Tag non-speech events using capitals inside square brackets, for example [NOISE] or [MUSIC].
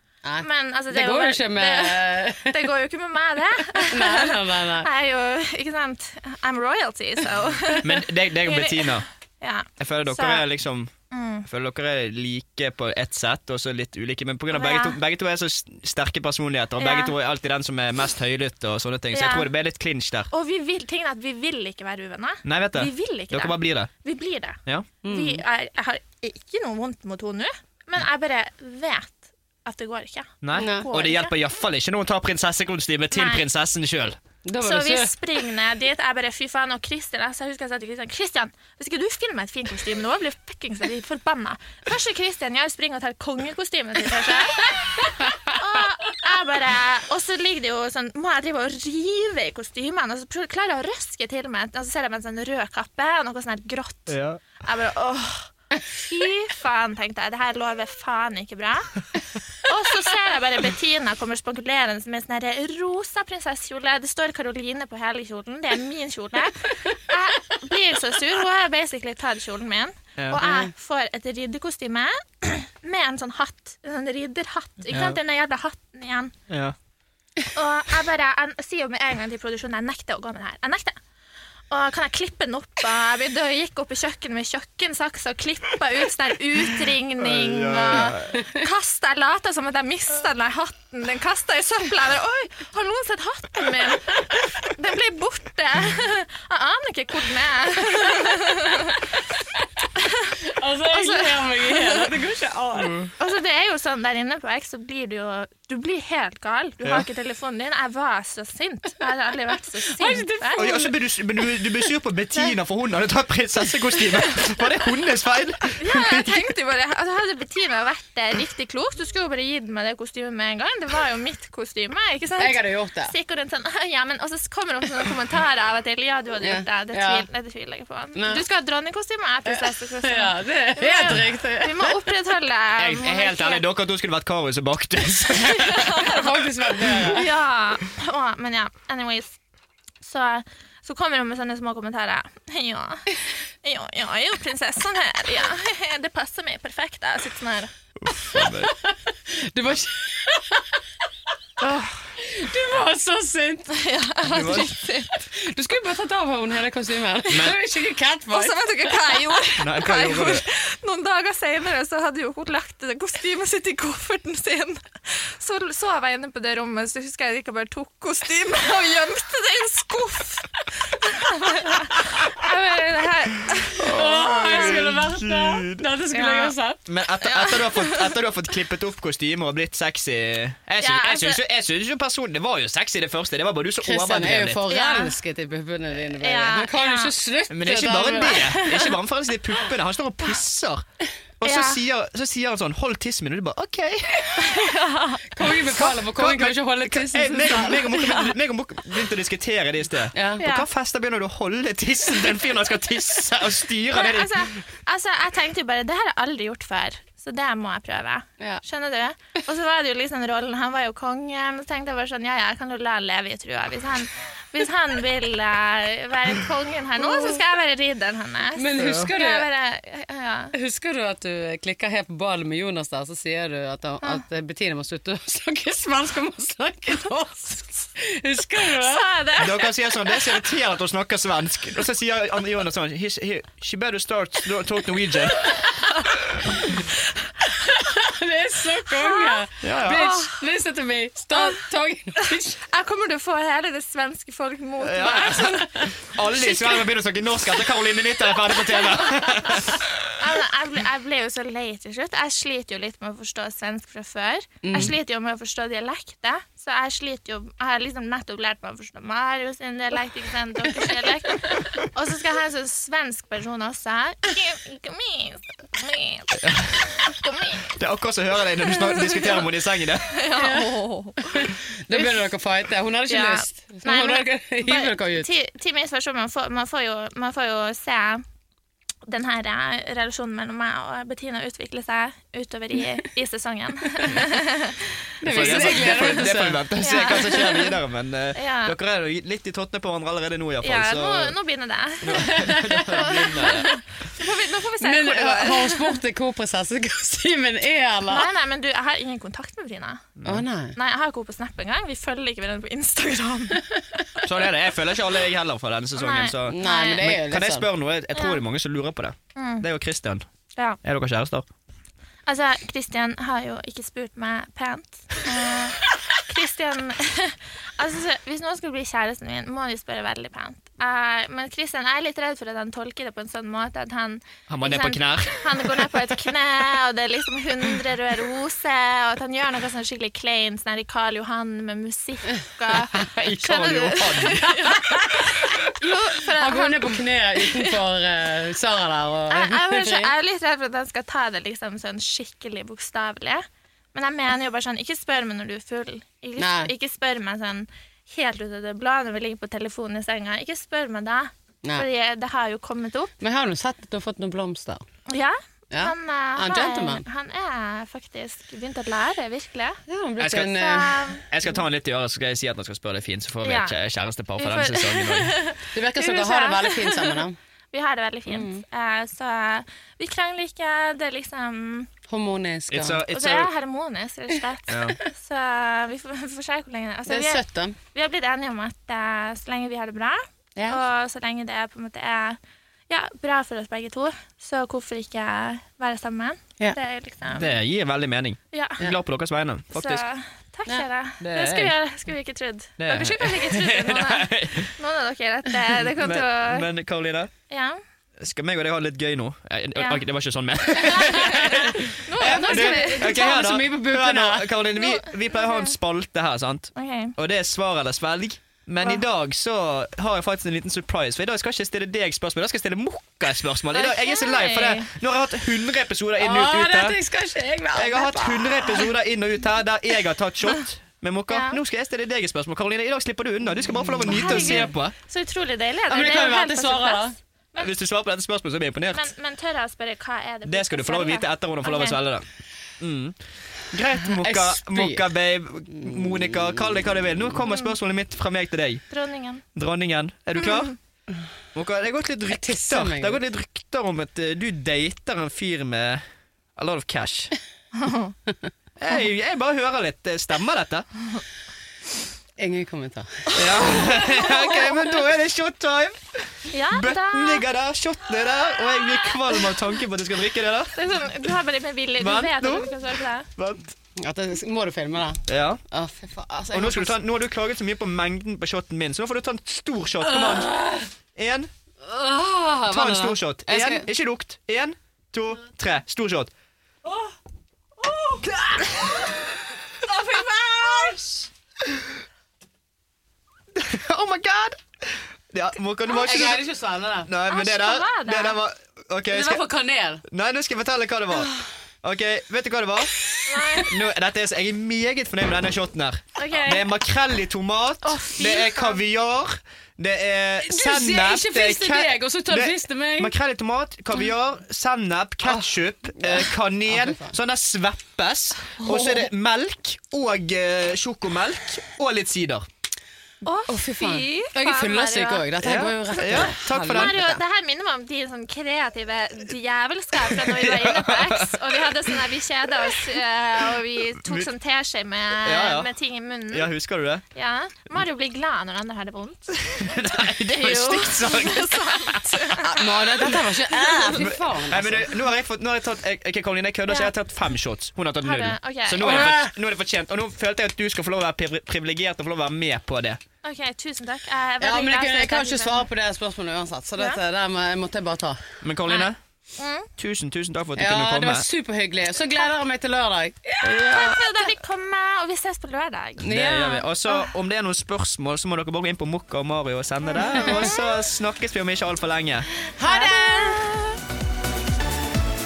Nei. Men altså, det, det, er går jo bare- ikke med Det, det går jo ikke med meg, det. [LAUGHS] Nei, nei, nei. nei. Jeg er jo Ikke sant? I'm royalty, so [LAUGHS] Men deg, deg og Bettina, ja. jeg føler dere Så- Mm. er liksom jeg føler dere er like på ett sett, og så litt ulike. Men pga. Begge, Ja. to- begge to er så s- sterke personligheter, og begge Ja. to er alltid den som er mest høylytt. og sånne ting Så jeg Ja. tror det ble litt clinch der. Og vi vil, tingen er at vi vil ikke være uvenner. Nei, vet du. Vi vil ikke dere det. bare blir det. Vi blir det. Ja. Vi er, jeg har ikke noe vondt mot henne nå, men jeg bare vet at det går ikke. Nei. Nei. Og det hjelper iallfall ikke når hun tar prinsessekostyme til Nei. prinsessen sjøl. Da var Så du vi sur. springer ned dit. Jeg bare, fy faen, og Kristin altså, Jeg husker jeg sa til Kristian Kristian, hvis ikke du finner meg et fint kostyme nå, blir jeg fuckings litt forbanna. Første Kristian gjør, springer og tar kongekostymet sitt for seg. Og jeg bare Og så ligger det jo sånn Må jeg drive og rive i kostymene? Og så prøver- klarer jeg å røske til meg, og så ser jeg meg en sånn rød kappe og noe sånn her grått. Jeg bare åh, fy faen, tenkte jeg. Det her lover faen ikke bra. Og så ser jeg bare Bettina kommer spankulerende med sånn her rosa prinsessekjole. Det står Karoline på hele kjolen. Det er min kjole. Jeg blir så sur. Hun har basically tatt kjolen min. Og jeg får et ridderkostyme med en sånn hatt. En sånn ridderhatt. Ikke sant? Den jævla hatten igjen. Og jeg bare jeg sier jo med en gang til produksjonen jeg nekter å gå med det her. Jeg nekter. Og kan jeg klippe den opp? Og jeg begynte å gikk opp i kjøkkenet med kjøkkensaks og klippa ut sånn her utringning. Og kasta Jeg lata som at jeg mista den her hatten. Den kasta i søpla. Jeg bare, Oi, har noen sett hatten min? Den ble borte. Jeg aner ikke hvor den er. Altså, jeg Altså- gleder meg i hjel. Det går ikke an. Og så det er jo sånn der inne på X, så blir du jo Du blir helt gal. Du har ikke telefonen din. Jeg var så sint. Jeg har aldri vært så sint. Og ja, så ble du, men du, du ble sur på Bettina, for hun hadde tatt prinsessekostyme. [LAUGHS] Var det hennes feil? Ja, jeg tenkte jo bare altså, Hadde Bettina vært eh, riktig klok, så skulle hun bare gitt meg det kostymet med en gang. Det var jo mitt kostyme, ikke sant? Jeg hadde [LAUGHS] gjort det. Stikker rundt sånn, ja, men, og så kommer det opp sånne kommentarer av og til. Ja, du hadde gjort det. Det Ja. tviler, det tviler jeg ikke på. Du skal ha dronningkostyme, jeg har prinsessekostyme. Ja, det er helt riktig. Vi må opprettholde Jeg er helt ærlig, dere to skulle vært Karius og Baktus. [LAUGHS] Det er faktisk vært bedre. Ja. Å, men ja, anyways. Så, så kommer hun med sånne små kommentarer. Ja, ja, ja, jeg er jo prinsessen her. Ja, [LAUGHS] det passer meg perfekt. Jeg sitter sånn her. Du var ikke Du var så sint! Du skulle bare tatt av henne hele kostymet. Det er jo skikkelig Og så catfight. vet dere hva jeg gjorde? Nei, hva Hva jeg gjorde du? gjorde? Noen dager senere så hadde jo hun lagt det kostymet sitt i kofferten sin. Så sov jeg inne på det rommet, så husker jeg at jeg bare tok kostymet og gjemte det i en skuff. Jeg bare, det her... Åh, jeg skulle vært der. Dette skulle jeg ha sett. Men etter, etter, du har fått, etter du har fått klippet opp kostymer og blitt sexy Jeg Ja, altså- syns jo personen Det var jo sexy, det første. Det var bare du som Kristian er overdrev jo litt. forelsket i puppene dine. baby. Ja, Han kan jo ja. ikke slutte. Men det er ikke bare det. Det er ikke bare for de puppene. Han står og pisser. Og så, Ja. sier, så sier han sånn 'hold tissen min', og du bare 'OK'. Kongen betaler, for kongen kan jo ikke holde Eh, tissen sin meg og- selv. meg og Mokke- meg og Mokke begynte å diskutere det i sted. Ja. På hva fester begynner du å holde tissen til en fyr når han skal tisse og styre Nei, det? altså, altså, jeg tenkte jo bare, det her har jeg aldri gjort før. Så det må jeg prøve. Ja. Skjønner du? Og så var det jo liksom rollen, han var jo kongen. Så tenkte jeg bare sånn, ja ja, jeg kan jo la han leve i trua. Hvis han, hvis han vil eh, være kongen her nå, så skal jeg være ridderen hans. Men husker Skal jeg du, være, ja. husker du at du klikker helt på ballen med Jonas der, så sier du at, han- at Bettina må slutte å snakke svensk, hun må snakke norsk. Husker du det? Sa jeg det? Dere sier sånn, Det er så irriterende at hun snakker svensk. Og så sier Anne Jonas sånn he, he, She better start to [LAUGHS] talk Norwegian. Det er så konge! Ja, ja. Bitch, listen to me. Stop talking. [LAUGHS] Jeg kommer til å få hele det svenske folk mot meg. Alle i Sverige begynner å snakke norsk etter Caroline Nytter er ferdig på TV. Altså, jeg, ble, jeg ble jo så lei til slutt. Jeg sliter jo litt med å forstå svensk fra før. Mm. Jeg sliter jo med å forstå dialekter. Så jeg sliter jo Jeg har liksom nettopp lært meg å forstå Marius sin dialekt, ikke sant, deres dialekt. Og så skal jeg ha en sånn svensk person også. Kom hit, kom hit, kom hit. Det er akkurat som å høre deg når du snak- diskuterer med henne i sengen. det. Ja. Da begynner dere å fighte. Hun hadde ikke Ja. lyst. Hun Nei, men- hadde hiver dere ut. Ti- ti minutes versjon, man får, man, får jo, man får jo se den her eh, relasjonen mellom meg og Bettina utvikle seg utover i, i sesongen. Det Så viser det seg altså. det får gleder meg til det får vi å se. vente og se hva som skjer videre. Men eh, [LAUGHS] Ja. dere er jo litt i tottene på hverandre allerede nå, Ja, nå, iallfall. nå begynner det. nå, får vi, nå får vi se Men hvor det har går. hun spurt deg hvor prinsessekostymen er, eller? Nei, nei, men du, jeg har ingen kontakt med Brina. Å nei. Nei, Jeg har ikke henne på Snap engang. Vi følger ikke hverandre på [LAUGHS] Instagram. så, sånn er det. Jeg føler ikke alle jeg heller fra denne Nei. sesongen. Så. Nei, men det er jo Men, kan litt jeg sånn. spørre noe? Jeg tror det er mange som lurer på det. Mm. Det er jo Christian. Ja. Er dere kjærester? Altså, Kristian har jo ikke spurt meg pent. Kristian [LAUGHS] Altså, så hvis noen skulle bli kjæresten min, må han jo spørre veldig pent. Eh, men Kristian, jeg er litt redd for at han tolker det på en sånn måte at han Han må ikke ned på sant, knær. [LAUGHS] Han går ned på et kne, og det er liksom 100 røde roser, og at han gjør noe sånn skikkelig kleint, sånn her i Karl Johan med musikk og [LAUGHS] sånn. I Karl Skjønner du? Johan. Jo, for Han han, går ned på kne utenfor eh, Sara der og jeg, jeg, var så, jeg er litt redd for at han skal ta det liksom sånn skikkelig bokstavelig. Men jeg mener jo bare sånn, ikke spør meg når du er full. Ikke, Nei. ikke spør meg sånn helt ut av det blå når vi ligger på telefonen i senga. Ikke spør meg da, Nei. for det har jo kommet opp. Men har du sett at du har fått noen blomster? Ja, Ja. Han, eh, er en har- gentleman. han er faktisk begynt å lære, virkelig. Ja, han Jeg blitt skal- en Så, eh, Jeg skal ta han litt i øret, så skal jeg si at han skal spørre deg fint, så får vi Ja. et kjæ- kjærestepar [LAUGHS] Vi for denne får- sesongen. også. Det virker som Vi dere får har se. det veldig fint sammen. da. vi har det veldig fint. Mm. Eh, så eh, vi krangler ikke. Det er liksom Harmonisk. It's a, og- Og it's det er a, harmonisk, rett og slett. [LAUGHS] Så eh, vi får, vi får se hvor lenge det altså, Det er vi, er, søtt, da. vi har blitt enige om at eh, så lenge vi har det bra, Ja. og så lenge det på en måte er ja, bra for oss begge to, så hvorfor ikke være sammen? Ja. Det er liksom det gir veldig mening. Ja. Jeg er glad på deres vegne, Så faktisk. takk, kjære. det Det, er skulle, vi, skulle vi ikke trodd. Det er- Dere skulle kanskje ikke trodd det, [LAUGHS] noen av, noen av dere, at det, det kom til å Men, men Karoline, Ja. skal meg og deg ha det litt gøy nå? Jeg, jeg, Ja. ok, Det var ikke sånn med. Nå, [LAUGHS] nå skal vi Ok, tar her det så da. mye på puppene. Hør nå, Karoline, vi, vi pleier å ha en spalte her, sant? OK. Og det er svar eller svelg. Men i dag så har jeg faktisk en liten surprise. For i dag skal jeg ikke stille deg spørsmål, da skal jeg stille Mokka et spørsmål. I dag, jeg er så lei for det. Nå har jeg hatt 100 episoder inn og Å, ut ute. dette skal ikke jeg være Jeg har hatt 100 episoder inn og ut her der jeg har tatt shot med Mokka. Ja. Nå skal jeg stille deg et spørsmål. Karoline, i dag slipper du unna. Du skal bare få lov å nyte og se Herregud. på. Så utrolig deilig. men det er kan jo jo være at helt jeg på sin svarer, da. plass. Hvis du svarer på dette spørsmålet, så blir jeg imponert. Men, men tør jeg å spørre, hva er det Det skal du få lov å vite etter hun har fått lov å Ok. svelge det. Mm. Greit, Mokka, Jeg spyr. Mokka babe, Monica, kall det hva du vil. Nå kommer spørsmålet mitt fra meg til deg. Dronningen. Dronningen, er du klar? Mokka, det har gått litt tisser rykter meg Det har gått litt rykter om at eh, du dater en fyr med a lot of [LAUGHS] cash. Jeg, jeg bare hører litt. Eh, Stemmer [LAUGHS] dette? Ingen kommentar. Ja. [LAUGHS] ok, men da er det shot time. Ja, da. Bøtten ligger der, shoten er der, og jeg blir kvalm av tanken på at jeg skal drikke det der. Det er sånn, du har bare med vilje. Du Vent vet at nå. du kan svare på det. Vent. At det- må du filme det? Ja. Å, fy faen. Altså, Og jeg nå, skal du ta, nå har du klaget så mye på mengden på shoten min, så nå får du ta en stor shot. Kom an. En, Åh, ta vannet en da. stor shot. Jeg skal- En, ikke lukt. En, to, tre. Stor shot. Oh my god! Ja, må, kan du bare Jeg ikke... greide ikke å svelge det. Nei, men det Æsj, der, hva var det? det der var... Ok, Det jeg var skal... for kanel. Nei, nå skal jeg fortelle hva det var. Ok, vet du hva det var? Nei. Nå, dette er, så- jeg er meget fornøyd med denne shoten her. Ok. Det er makrell i tomat, Å, fy det er kaviar, det er Du sier sennep ikke det er fisk til ke- deg, og så tar du det- fisk til meg. Makrell i tomat, kaviar, sennep, ketsjup, kanel, Å, fy faen. sånn der sveppes. Og så er det melk og eh, sjokomelk og litt sider. Å, Å, fy faen. Jeg er faen, fyllesyk Mario. òg. Dette her Ja. går jo rett Ja, takk for den. Mario, det her minner meg om de sånn kreative djevelskap fra når vi var inne på X. Og vi hadde sånn der, vi kjeda oss, eh, og vi tok sånn teskje med, Ja, ja. med ting i munnen. Ja, husker du det? Ja. Mario blir glad når andre har det vondt. [LAUGHS] [LAUGHS] Nei, det er jo Jo. stygt sagt. Mario, dette var ikke Æ, Fy faen. altså. Nei, men du, nå har jeg fått, nå har jeg tatt, jeg, ok, Karoline, jeg kødder ikke, Ja. jeg har tatt fem shots. Hun har tatt Har null. du? Ok. Så nå er, Ah. det for, nå er det fortjent. Og nå følte jeg at du skal få lov å være pri- privilegert og få lov å være med på det. OK, tusen takk. Jeg Ja, er veldig men jeg, kan- jeg glad for at kan fikk ikke den. svare på det spørsmålet uansett, så dette, der må, måtte jeg bare ta. Men Karoline, Mm. tusen, tusen takk for at du kunne Ja, det komme. var superhyggelig. Så gleder jeg meg til lørdag. Takk for at jeg fikk komme, og vi ses på lørdag. Det Ja. gjør vi. Og så Om det er noen spørsmål, så må dere bare gå inn på Mokka og Mario og sende det. [LAUGHS] Og så snakkes vi om ikke altfor lenge. Ha det!